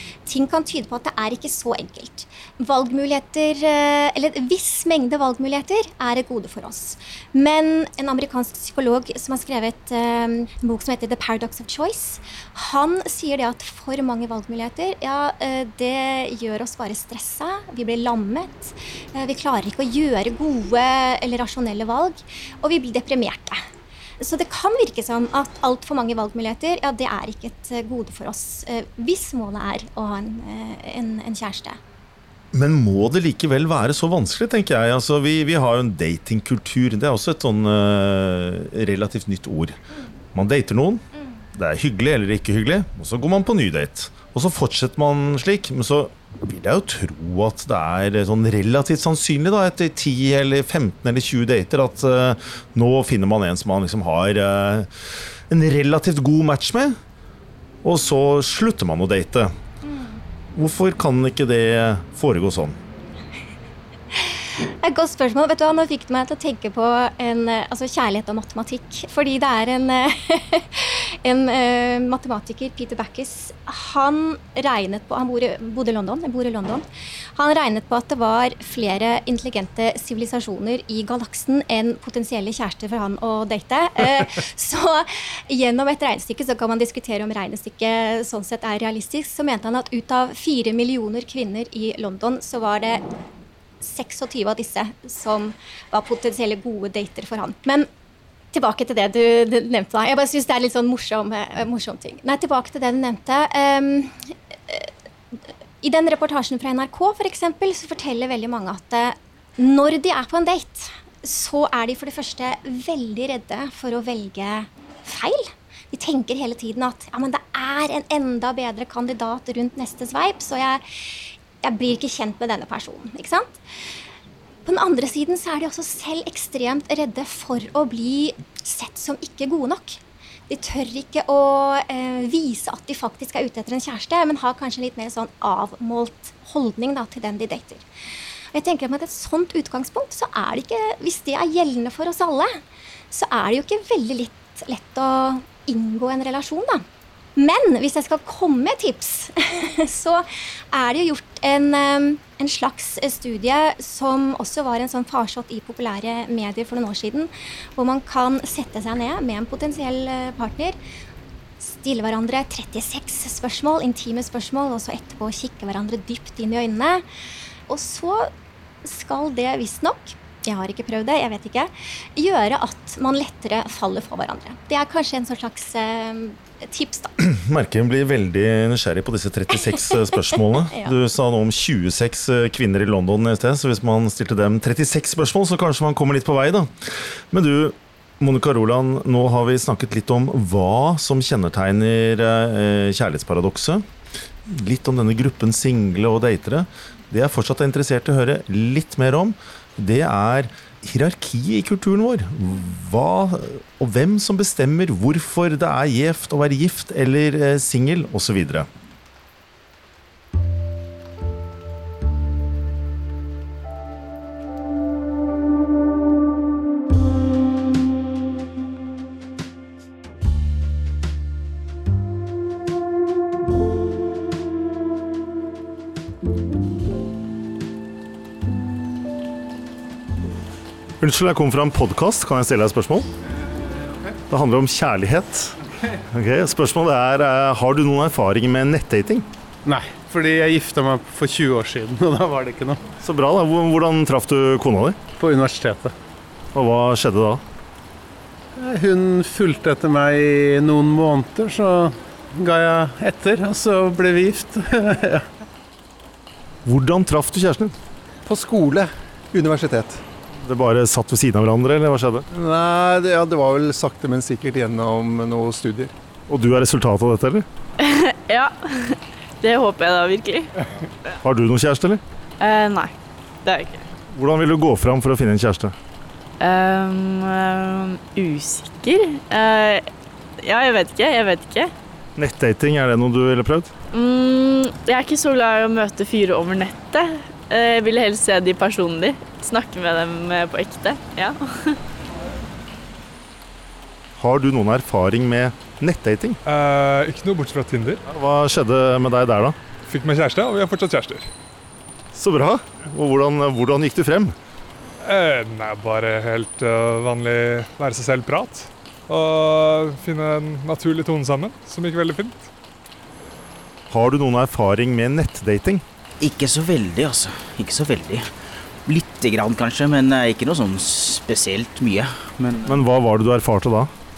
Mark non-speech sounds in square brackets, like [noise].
ting kan tyde på at det er ikke så enkelt. Valgmuligheter, eh, eller En viss mengde valgmuligheter er et gode for oss. Men en amerikansk psykolog som har skrevet eh, en bok som heter 'The Paradox of Choice', han sier det at for mange valgmuligheter ja, eh, det gjør oss bare stressa. Vi blir lammet. Vi klarer ikke å gjøre gode eller rasjonelle valg. Og vi blir deprimerte. Så det kan virke som at altfor mange valgmuligheter ja, det er ikke et eh, gode for oss. Eh, hvis målet er å ha en, eh, en, en kjæreste. Men må det likevel være så vanskelig, tenker jeg. Altså, vi, vi, har jo en datingkultur. Det er også et sånn uh, relativt nytt ord. Man dater noen. Det er hyggelig eller ikke hyggelig, og så går man på ny date. Og så fortsetter man slik. Men så vil jeg jo tro at det er sånn relativt sannsynlig da, etter 10 eller 15 eller 20 dater at uh, nå finner man en som man liksom har uh, en relativt god match med, og så slutter man å date. Hvorfor kan ikke det foregå sånn? Et godt spørsmål. Vet du hva, Nå fikk du meg til å tenke på en, eh, altså kjærlighet og matematikk. Fordi det er en, [laughs] en uh, matematiker, Peter Backes, han regnet på Han bodde i London, bor i London. Han regnet på at det var flere intelligente sivilisasjoner i galaksen enn potensielle kjærester for han å date. Uh, [laughs] så gjennom et regnestykke så kan man diskutere om regnestykket sånn sett er realistisk. Så mente han at ut av fire millioner kvinner i London, så var det 26 av disse som var potensielle gode dater for han. Men tilbake til det du, du nevnte. da. Jeg bare syns det er litt sånn morsom, uh, morsom, ting. Nei, tilbake til det du nevnte. Um, I den reportasjen fra NRK for eksempel, så forteller veldig mange at uh, når de er på en date, så er de for det første veldig redde for å velge feil. De tenker hele tiden at ja, men det er en enda bedre kandidat rundt neste sveip, så jeg, jeg blir ikke kjent med denne personen. ikke sant? På den andre siden så er de også selv ekstremt redde for å bli sett som ikke gode nok. De tør ikke å eh, vise at de faktisk er ute etter en kjæreste, men har kanskje en litt mer sånn avmålt holdning da, til den de dater. Og jeg tenker at et sånt utgangspunkt, så er det ikke, hvis det er gjeldende for oss alle, så er det jo ikke veldig lett, lett å inngå en relasjon. da. Men hvis jeg skal komme med tips, [laughs] så er det jo gjort en, um, en, slags studie som også var en sånn farsott i populære medier for noen år siden, hvor man kan sette seg ned med en potensiell uh, partner, stille hverandre 36 spørsmål, intime spørsmål, og så etterpå kikke hverandre dypt inn i øynene. Og så skal det visstnok jeg har ikke prøvd det, jeg vet ikke, gjøre at man lettere faller for hverandre. Det er kanskje en slags eh, tips, da. [clears throat] Merker hun blir veldig nysgjerrig på disse 36 eh, spørsmålene. [laughs] ja. Du sa noe om 26 eh, kvinner i London i sted, så hvis man stilte dem 36 spørsmål, så kanskje man kommer litt på vei, da. Men du, Monica Roland, nå har vi snakket litt om hva som kjennetegner eh, kjærlighetsparadokset. litt om denne gruppen single og datere. Det jeg fortsatt er interessert i å høre litt mer om, det er hierarkiet i kulturen vår. Hva og hvem som bestemmer hvorfor det er gjevt å være gift eller eh, singel, osv. Unnskyld, jeg kom fra en podkast. Kan jeg stille deg et spørsmål? Det handler om kjærlighet. Okay, Spørsmålet er eh, har du noen erfaring med nettdating. Nei, fordi jeg gifta meg for 20 år siden, [laughs] og da var det ikke noe. Så bra. da. Hvordan traff du kona di? På universitetet. Og hva skjedde da? Hun fulgte etter meg i noen måneder, så ga jeg etter, og så ble vi gift. [laughs] Hvordan traff du kjæresten din? På skole. Universitet. Det bare satt ved siden av hverandre, eller hva skjedde? Nei, det, ja, det var vel sakte, men sikkert gjennom noen studier. Og du er resultatet av dette, eller? [laughs] ja, det håper jeg da virkelig. [laughs] Har du noen kjæreste, eller? Eh, nei, det har jeg ikke. Hvordan vil du gå fram for å finne en kjæreste? Um, um, usikker? Uh, ja, jeg vet ikke. Jeg vet ikke. Nettdating, er det noe du ville prøvd? Mm, jeg er ikke så glad i å møte fyrer over nettet. Eh, Jeg ville helst se de personlig. Snakke med dem eh, på ekte. Ja. Har du noen erfaring med nettdating? Eh, ikke noe bortsett fra Tinder. Hva skjedde med deg der, da? Fikk meg kjæreste, og vi er fortsatt kjærester. Så bra. Og hvordan, hvordan gikk du frem? Eh, nei, bare helt eh, vanlig være seg selv-prat. Og finne en naturlig tone sammen, som gikk veldig fint. Har du noen erfaring med nettdating? Ikke så veldig, altså. Ikke så veldig. Lite grann kanskje, men eh, ikke noe sånn spesielt mye. Men, Men hva var det du erfarte da?